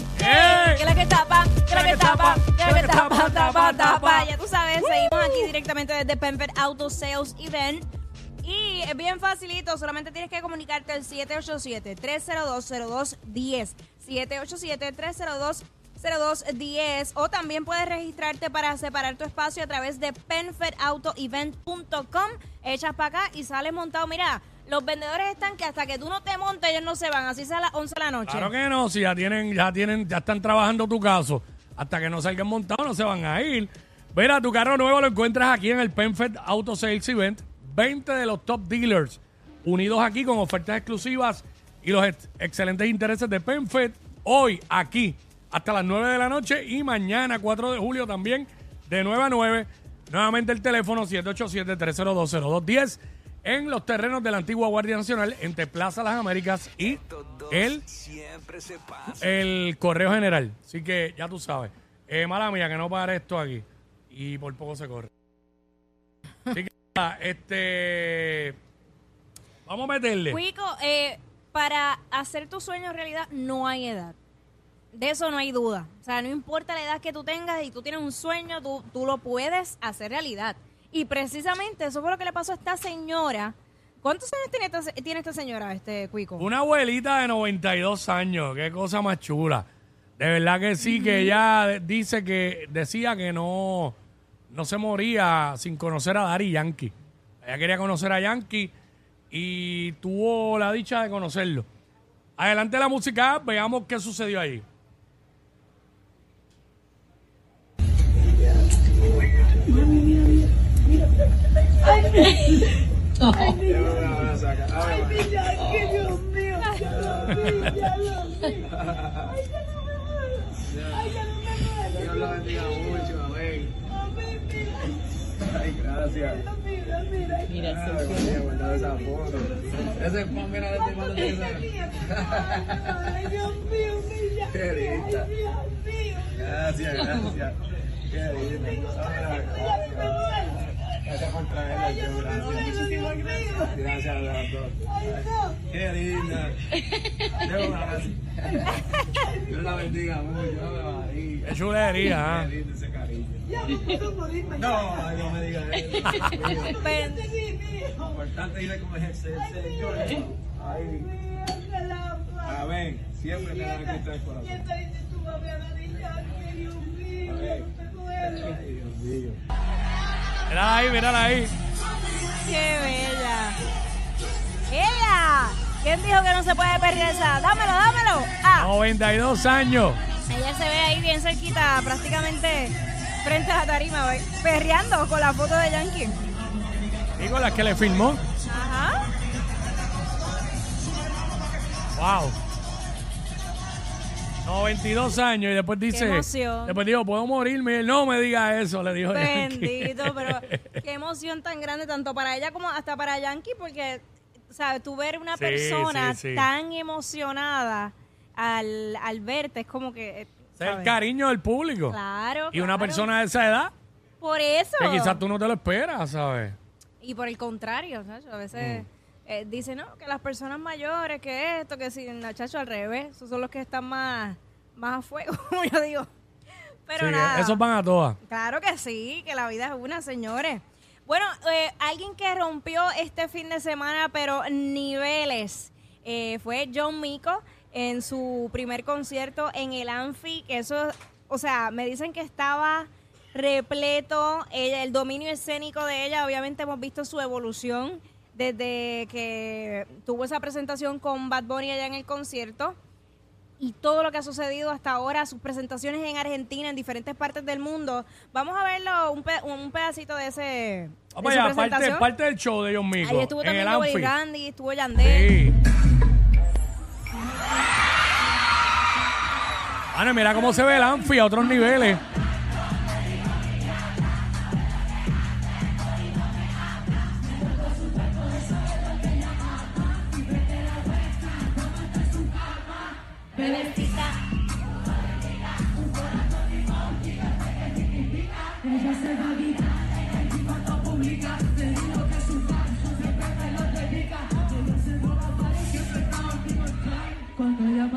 Que la que tapa, que la que tapa, que la que tapa, tapa, tapa. Ya tú sabes, seguimos aquí directamente desde Pemper Auto Sales Event. Y es bien facilito, solamente tienes que comunicarte al 787-302-0210. 787-302-0210. O también puedes registrarte para separar tu espacio a través de penferautoevent.com. Echas para acá y sales montado. Mira, los vendedores están que hasta que tú no te montes, ellos no se van. Así sea a las 11 de la noche. Claro que no, si ya tienen, ya tienen, ya están trabajando tu caso. Hasta que no salgan montados, no se van a ir. Verá, tu carro nuevo lo encuentras aquí en el Penfed Auto Sales Event. 20 de los top dealers unidos aquí con ofertas exclusivas y los ex- excelentes intereses de Penfed. Hoy, aquí, hasta las 9 de la noche y mañana, 4 de julio también, de 9 a 9. Nuevamente el teléfono 787-3020210 en los terrenos de la antigua Guardia Nacional entre Plaza Las Américas y el Siempre se pasa. el correo general. Así que ya tú sabes. Eh, mala mía, que no pare esto aquí. Y por poco se corre. Así que, nada, este. Vamos a meterle. Cuico, eh, para hacer tus sueños realidad no hay edad. De eso no hay duda. O sea, no importa la edad que tú tengas y tú tienes un sueño, tú, tú lo puedes hacer realidad. Y precisamente eso fue lo que le pasó a esta señora. ¿Cuántos años tiene esta, se- tiene esta señora, este Cuico? Una abuelita de 92 años. Qué cosa más chula. De verdad que sí, que ella de- dice que decía que no, no se moría sin conocer a Dari Yankee. Ella quería conocer a Yankee y tuvo la dicha de conocerlo. Adelante la música, veamos qué sucedió ahí. Ay, gracias. Mira, Ay, Dios mío, guardado esa foto. Ese es Juan, mira, le estoy mandando esa. Qué linda. Gracias, gracias. Qué linda. Ay, Gracias por traerla, yo, gracias. Gracias a las dos. Qué linda. Dios la bendiga. Dios la bendiga mucho. Ay, Qué chulería, ¿ah? Qué lindo ese cariño. No, ay, no me digas eso. Pero- importante ir como ejercer, Señor. Ay, amén. Siempre me van a escuchar el corazón. Ay, Dios mío. Mírala ahí, mírala ahí. ¡Qué bella! ¡Ella! ¿Quién dijo que no se puede perder esa? ¡Dámelo, dámelo! ¡Ah! 92 años. Ella se ve ahí bien cerquita, prácticamente frente a la tarima, ve- perreando con la foto de Yankee. Digo, las que le filmó. Ajá. Wow. 92 años y después dice. emoción. Después dijo, puedo morirme. Y él, no me diga eso, le dijo. Yankee. Bendito, pero qué emoción tan grande, tanto para ella como hasta para Yankee, porque, ¿sabes? Tú ver una Sí, persona sí, sí. tan emocionada al, al verte es como que. eh, Ese es el ¿sabes? cariño del público. Claro. Y una claro. persona de esa edad, Por eso. que quizás tú no te lo esperas, ¿sabes? Y por el contrario, chacho, a veces Mm. eh, dicen, no, que las personas mayores, que esto, que si, no, chacho, al revés, esos son los que están más, más a fuego, como yo digo. Pero Sí, nada, esos van a todas. claro que sí, que la vida es una, señores. Bueno, eh, alguien que rompió este fin de semana, pero niveles, eh, fue John Mico en su primer concierto en el Anfi, que eso, o sea, me dicen que estaba repleto, ella- el dominio escénico de ella, obviamente hemos visto su evolución desde que tuvo esa presentación con Bad Bunny allá en el concierto y todo lo que ha sucedido hasta ahora, sus presentaciones en Argentina, en diferentes partes del mundo. Vamos a verlo un, pe- un pedacito de ese. de Vamos su allá, parte, presentación. parte del show de ellos mismos. Ahí estuvo en el también Bobby Anfi. Randy, estuvo Yandel. Sí. Ana, mira cómo se ve el Anfi a otros niveles.